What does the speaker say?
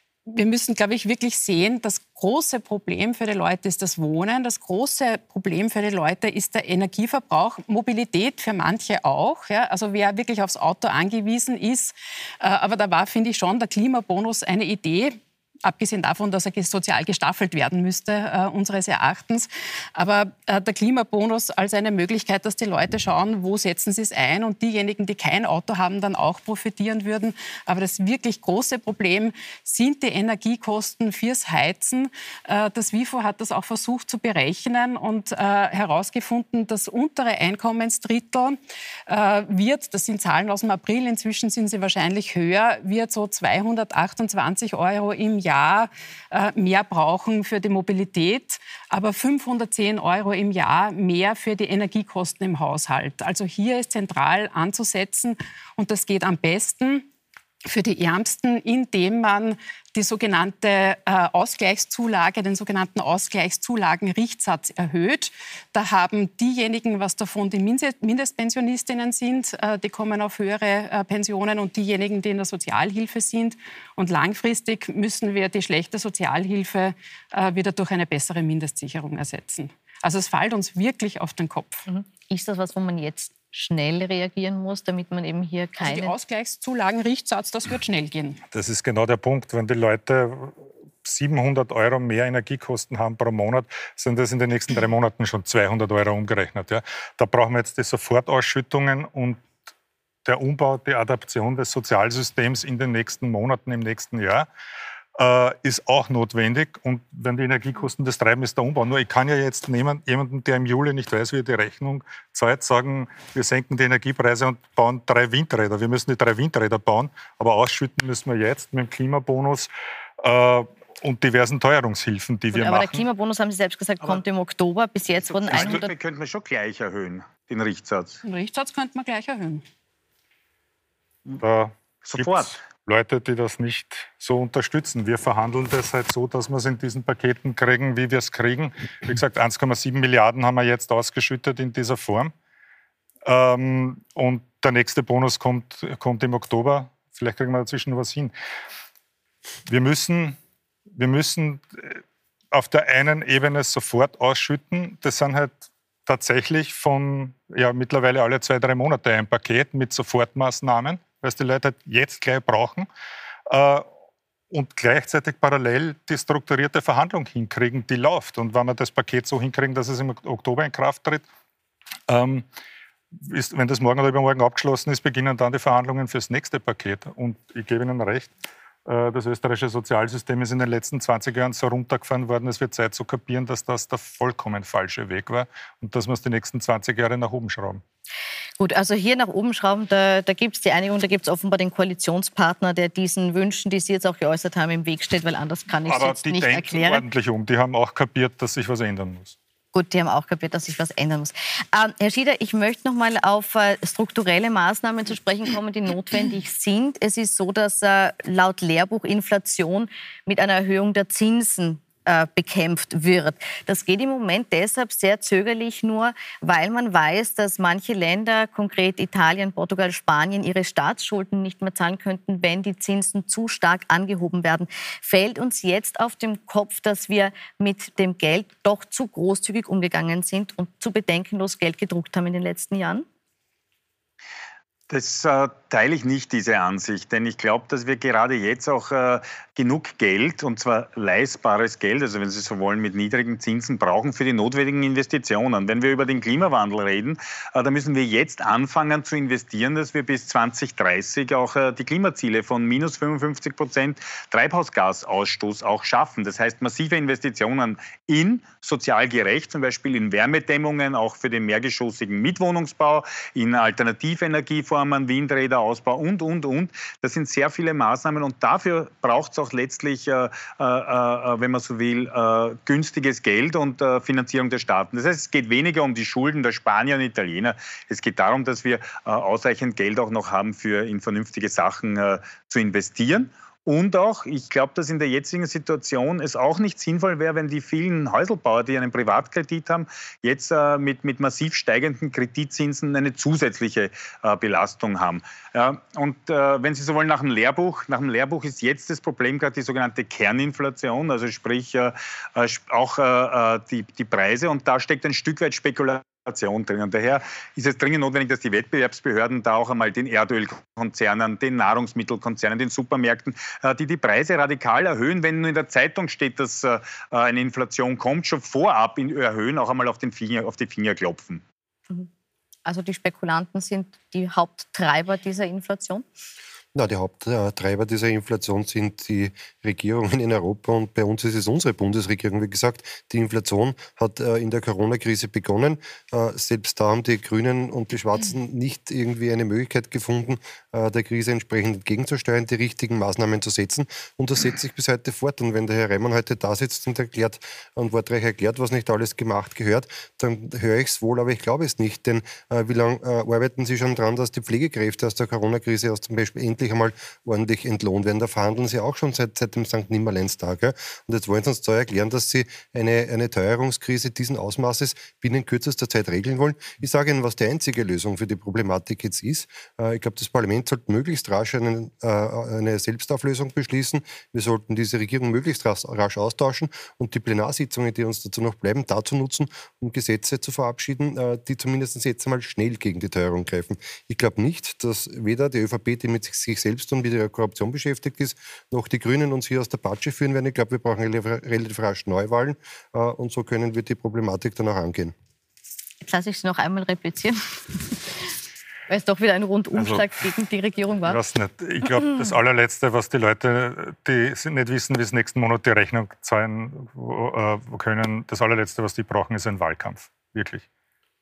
wir müssen, glaube ich, wirklich sehen, das große Problem für die Leute ist das Wohnen. Das große Problem für die Leute ist der Energieverbrauch. Mobilität für manche auch. Ja? Also wer wirklich aufs Auto angewiesen ist. Äh, aber da war, finde ich, schon der Klimabonus eine Idee abgesehen davon, dass er sozial gestaffelt werden müsste, äh, unseres Erachtens. Aber äh, der Klimabonus als eine Möglichkeit, dass die Leute schauen, wo setzen sie es ein und diejenigen, die kein Auto haben, dann auch profitieren würden. Aber das wirklich große Problem sind die Energiekosten fürs Heizen. Äh, das WIFO hat das auch versucht zu berechnen und äh, herausgefunden, das untere Einkommensdrittel äh, wird, das sind Zahlen aus dem April, inzwischen sind sie wahrscheinlich höher, wird so 228 Euro im Jahr Jahr äh, mehr brauchen für die Mobilität, aber 510 Euro im Jahr mehr für die Energiekosten im Haushalt. Also hier ist zentral anzusetzen und das geht am besten für die Ärmsten, indem man die sogenannte äh, Ausgleichszulage, den sogenannten Ausgleichszulagenrichtsatz erhöht. Da haben diejenigen was davon, die Mindestpensionistinnen sind, äh, die kommen auf höhere äh, Pensionen und diejenigen, die in der Sozialhilfe sind. Und langfristig müssen wir die schlechte Sozialhilfe wieder durch eine bessere Mindestsicherung ersetzen. Also es fällt uns wirklich auf den Kopf. Mhm. Ist das was, wo man jetzt schnell reagieren muss, damit man eben hier keine... Also die Ausgleichszulagen-Richtsatz, das wird schnell gehen. Das ist genau der Punkt. Wenn die Leute 700 Euro mehr Energiekosten haben pro Monat, sind das in den nächsten drei Monaten schon 200 Euro umgerechnet. Ja. Da brauchen wir jetzt die Sofortausschüttungen und der Umbau, die Adaption des Sozialsystems in den nächsten Monaten, im nächsten Jahr äh, ist auch notwendig. Und wenn die Energiekosten das treiben, ist der Umbau. Nur ich kann ja jetzt jemanden, der im Juli nicht weiß, wie er die Rechnung zahlt, sagen, wir senken die Energiepreise und bauen drei Windräder. Wir müssen die drei Windräder bauen, aber ausschütten müssen wir jetzt mit dem Klimabonus. Äh, und diversen Teuerungshilfen, die Gut, wir aber machen. Aber der Klimabonus, haben Sie selbst gesagt, aber kommt im Oktober. Bis jetzt wurden 100... Den könnten wir schon gleich erhöhen, den Richtsatz. Den Richtsatz könnte man gleich erhöhen. Da Sofort. Leute, die das nicht so unterstützen. Wir verhandeln das halt so, dass wir es in diesen Paketen kriegen, wie wir es kriegen. Wie gesagt, 1,7 Milliarden haben wir jetzt ausgeschüttet in dieser Form. Ähm, und der nächste Bonus kommt, kommt im Oktober. Vielleicht kriegen wir dazwischen was hin. Wir müssen, wir müssen äh, auf der einen Ebene sofort ausschütten. Das sind halt tatsächlich von ja, mittlerweile alle zwei, drei Monate ein Paket mit Sofortmaßnahmen es die Leute halt jetzt gleich brauchen. Äh, und gleichzeitig parallel die strukturierte Verhandlung hinkriegen, die läuft. Und wenn wir das Paket so hinkriegen, dass es im Oktober in Kraft tritt, ähm, ist, wenn das morgen oder übermorgen abgeschlossen ist, beginnen dann die Verhandlungen fürs nächste Paket. Und ich gebe Ihnen recht, das österreichische Sozialsystem ist in den letzten 20 Jahren so runtergefahren worden, es wird Zeit zu kapieren, dass das der vollkommen falsche Weg war und dass wir es die nächsten 20 Jahre nach oben schrauben. Gut, also hier nach oben schrauben, da, da gibt es die Einigung, da gibt es offenbar den Koalitionspartner, der diesen Wünschen, die Sie jetzt auch geäußert haben, im Weg steht, weil anders kann ich es jetzt nicht erklären. Aber die denken ordentlich um, die haben auch kapiert, dass sich was ändern muss. Gut, die haben auch kapiert, dass sich was ändern muss. Ähm, Herr Schieder, ich möchte noch mal auf äh, strukturelle Maßnahmen zu sprechen kommen, die notwendig sind. Es ist so, dass äh, laut Lehrbuch Inflation mit einer Erhöhung der Zinsen äh, bekämpft wird. Das geht im Moment deshalb sehr zögerlich nur, weil man weiß, dass manche Länder, konkret Italien, Portugal, Spanien, ihre Staatsschulden nicht mehr zahlen könnten, wenn die Zinsen zu stark angehoben werden. Fällt uns jetzt auf den Kopf, dass wir mit dem Geld doch zu großzügig umgegangen sind und zu bedenkenlos Geld gedruckt haben in den letzten Jahren? Das äh, teile ich nicht, diese Ansicht, denn ich glaube, dass wir gerade jetzt auch äh, genug Geld, und zwar leistbares Geld, also wenn Sie so wollen, mit niedrigen Zinsen brauchen für die notwendigen Investitionen. Wenn wir über den Klimawandel reden, äh, dann müssen wir jetzt anfangen zu investieren, dass wir bis 2030 auch äh, die Klimaziele von minus 55 Prozent Treibhausgasausstoß auch schaffen. Das heißt, massive Investitionen in sozial gerecht, zum Beispiel in Wärmedämmungen, auch für den mehrgeschossigen Mitwohnungsbau, in Alternativenergie, Bauformen, Windräderausbau und, und, und. Das sind sehr viele Maßnahmen und dafür braucht es auch letztlich, äh, äh, äh, wenn man so will, äh, günstiges Geld und äh, Finanzierung der Staaten. Das heißt, es geht weniger um die Schulden der Spanier und Italiener. Es geht darum, dass wir äh, ausreichend Geld auch noch haben, für in vernünftige Sachen zu investieren. Und auch, ich glaube, dass in der jetzigen Situation es auch nicht sinnvoll wäre, wenn die vielen Häuselbauer, die einen Privatkredit haben, jetzt äh, mit, mit massiv steigenden Kreditzinsen eine zusätzliche äh, Belastung haben. Ja, und äh, wenn Sie so wollen, nach dem Lehrbuch, nach dem Lehrbuch ist jetzt das Problem gerade die sogenannte Kerninflation, also sprich äh, äh, auch äh, die, die Preise. Und da steckt ein Stück weit Spekulation drin. Und daher ist es dringend notwendig, dass die Wettbewerbsbehörden da auch einmal den Erdölkonzernen, den Nahrungsmittelkonzernen, den Supermärkten, äh, die die Preise radikal erhöhen, wenn nur in der Zeitung steht, dass äh, eine Inflation kommt, schon vorab erhöhen, auch einmal auf, den Finger, auf die Finger klopfen. Mhm. Also die Spekulanten sind die Haupttreiber dieser Inflation? Na, die Haupttreiber dieser Inflation sind die Regierungen in Europa und bei uns ist es unsere Bundesregierung. Wie gesagt, die Inflation hat äh, in der Corona-Krise begonnen. Äh, selbst da haben die Grünen und die Schwarzen nicht irgendwie eine Möglichkeit gefunden, äh, der Krise entsprechend entgegenzusteuern, die richtigen Maßnahmen zu setzen. Und das setzt sich bis heute fort. Und wenn der Herr Reimann heute da sitzt und erklärt und wortreich erklärt, was nicht alles gemacht gehört, dann höre ich es wohl, aber ich glaube es nicht. Denn wie lange arbeiten Sie schon daran, dass die Pflegekräfte aus der Corona-Krise aus zum Beispiel endlich endlich einmal ordentlich entlohnt werden. Da verhandeln sie auch schon seit, seit dem St. Nimmerleinstag. Ja. Und jetzt wollen sie uns da erklären, dass sie eine, eine Teuerungskrise diesen Ausmaßes binnen kürzester Zeit regeln wollen. Ich sage Ihnen, was die einzige Lösung für die Problematik jetzt ist. Äh, ich glaube, das Parlament sollte möglichst rasch einen, äh, eine Selbstauflösung beschließen. Wir sollten diese Regierung möglichst rasch, rasch austauschen und die Plenarsitzungen, die uns dazu noch bleiben, dazu nutzen, um Gesetze zu verabschieden, äh, die zumindest jetzt einmal schnell gegen die Teuerung greifen. Ich glaube nicht, dass weder die ÖVP, die mit sich selbst und mit ihrer Korruption beschäftigt ist, noch die Grünen uns hier aus der Patsche führen werden. Ich glaube, wir brauchen relativ rasch Neuwahlen äh, und so können wir die Problematik dann auch angehen. Jetzt lasse ich Sie noch einmal replizieren. Weil es doch wieder ein Rundumschlag also, gegen die Regierung war. Ich, nicht. ich glaube, das allerletzte, was die Leute, die nicht wissen, wie es nächsten Monat die Rechnung zahlen äh, können, das allerletzte, was die brauchen, ist ein Wahlkampf. Wirklich.